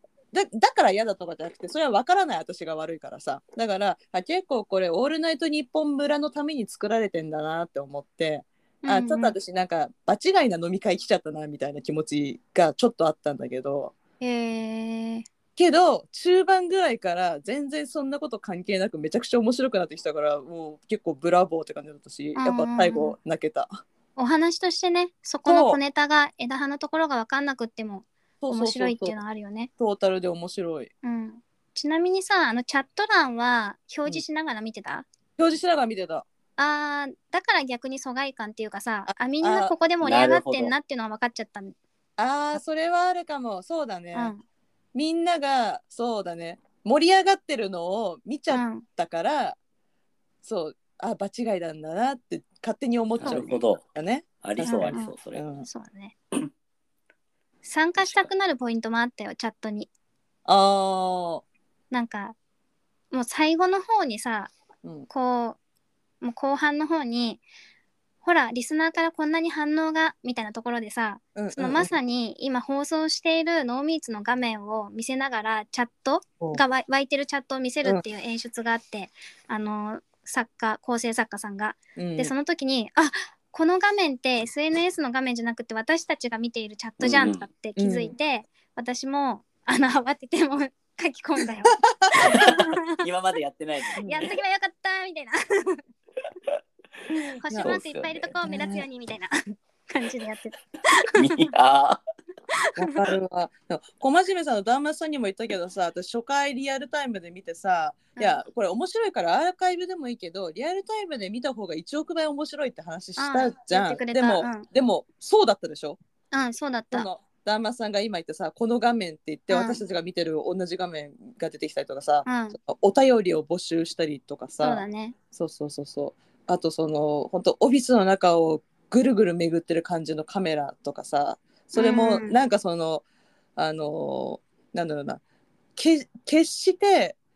だだから嫌だとかじゃなくてそれは分からない私が悪いからさだからあ結構これ「オールナイトニッポン村」のために作られてんだなって思って、あちょっとと。私なんか場違いな飲み会来ちゃったなみたいな気持ちがちょっとあったんだけどへえ。けど中盤ぐらいから全然そんなこと関係なくめちゃくちゃ面白くなってきたからもう結構ブラボーって感じだったしやっぱ最後泣けた。お話としてね、そこのそう小ネタが枝葉のところが分かんなくってもそうそ面うそ白ういっていそううのはあるよね。トータルで面白いうん。ちなみにさ、あのチャット欄は表示しながら見てた、表示しながら見てたあーだから逆に疎外感っていうかさ、ああ、みんなここで盛り上がってんなっていうのは分かっちゃったんだ。あーそれはあるかもそうだね、うん。みんながそうだね盛り上がってるのを見ちうゃっん。たから、そうあ場違いなんだなって勝手に思っちゃなるうほどよね。ありそううんありそうそれ、うんそうだね。参加したくなるポイントもあったよ、チャットに。ああ、なんか、もう最後の方にさ、うん、こうもう後半の方にほらリスナーからこんなに反応がみたいなところでさうん、そのまさに今放送しているノーミーツの画面を見せながらチャットうんがわ湧いてるチャットを見せるっていう演出があって、あの作家構成作家さんが。うん、でその時に「あこの画面って SNS の画面じゃなくて私たちが見ているチャットじゃうんん」うんとかって気づいて、私もあの慌ててもう書き込んだよ。今までやってないのにやっとけばよかったみたいな。星マークいっぱいいるとこそうっすよね目立つようにみたいな感じでやってた。いやわかるわ。でも小真面目さんの旦那さんにも言ったけどさ、私初回リアルタイムで見てさ、いや、これ面白いからアーカイブでもいいけど、リアルタイムで見た方が1億倍面白いって話したじあー言っゃてん。くれでたも、うんでも、そうだったでしょうん、そうだっそた。の旦那さんが今言ってさ、この画面って言って、うん私たちが見てる同じ画面が出てきたりとかさ、うん、そうそのお便りを募集したりとかださ、ね。そうそうそうそう。あとその、本当オフィスの中をぐるぐる巡ってる感じのカメラとかさ、それもうんなんかその、あのー、なんだろうな、け決して